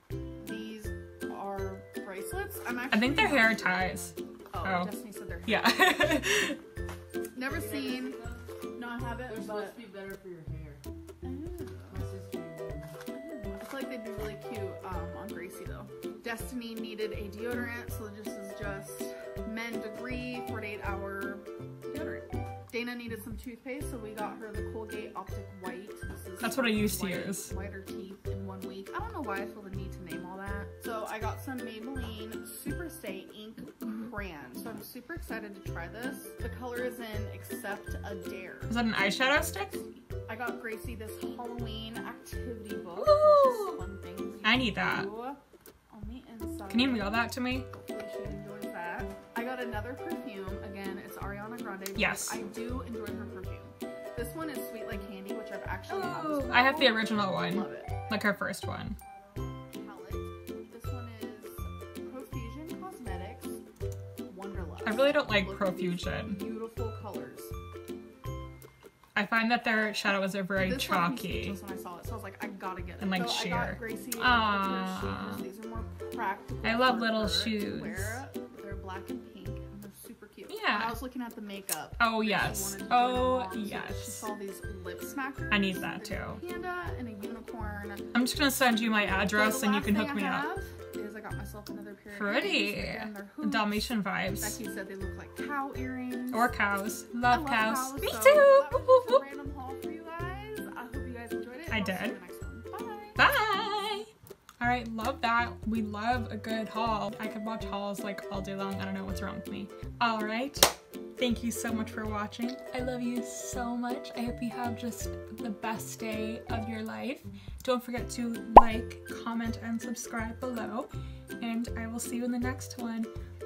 these are bracelets. I'm actually I think they're hair ties. Oh, Oh. Destiny said they're hair. Yeah. Never seen. No, I haven't. They're supposed to be better for your hair. Ooh. My sister used them. I feel like they'd be really cute um, on Gracie though. Destiny needed a deodorant, so this is just Men Degree 48 hour deodorant. Dana needed some toothpaste, so we got her the Colgate Optic White. This is That's what I used to use. Whiter teeth in one week. I don't know why I feel the need to name all that. So I got some Maybelline Super Stay Ink mm-hmm. Crayon. So I'm super excited to try this. The color is in Accept a Dare. Is that an eyeshadow stick? I got Gracie this Halloween activity book. Ooh. Which is fun things I need that. On the inside. Can you mail that to me? Hopefully she enjoys that. I got another perfume. Again, it's Ariana Grande. Yes. I do enjoy her perfume. This one is Sweet Like Candy, which I've actually. Oh, this I have the original one, Love it. like her first one. Palette. This one is Profusion Cosmetics Wonderlust. I really don't like Look Profusion. Beautiful colors. I find that their shadows are very This left me chalky. speechless when I saw it, so I was like, I gotta get it. And, like, so I sheer. got Gracie a Aww. pair of shoes. These are more practical. I love little her to shoes. Black and pink, and they're super cute. Yeah. And I was looking at the makeup. Oh yes. to Oh so She yes. Oh, saw these lip smackers. I need that too. Panda and a unicorn. I'm just gonna send you my address the and you can hook I me up. Is I got myself another pair of Pretty. earrings. Again, they're hoops. Dalmatian vibes. Becky said they look like cow earrings. Or cows. I Love, cows. Me so too. That was a random haul for you guys. I hope you guys enjoyed it. I and I'll see you did. All right, love that. We love a good haul. I could watch hauls like all day long. I don't know what's wrong with me. All right, thank you so much for watching. I love you so much. I hope you have just the best day of your life. Don't forget to like, comment, and subscribe below. And I will see you in the next one.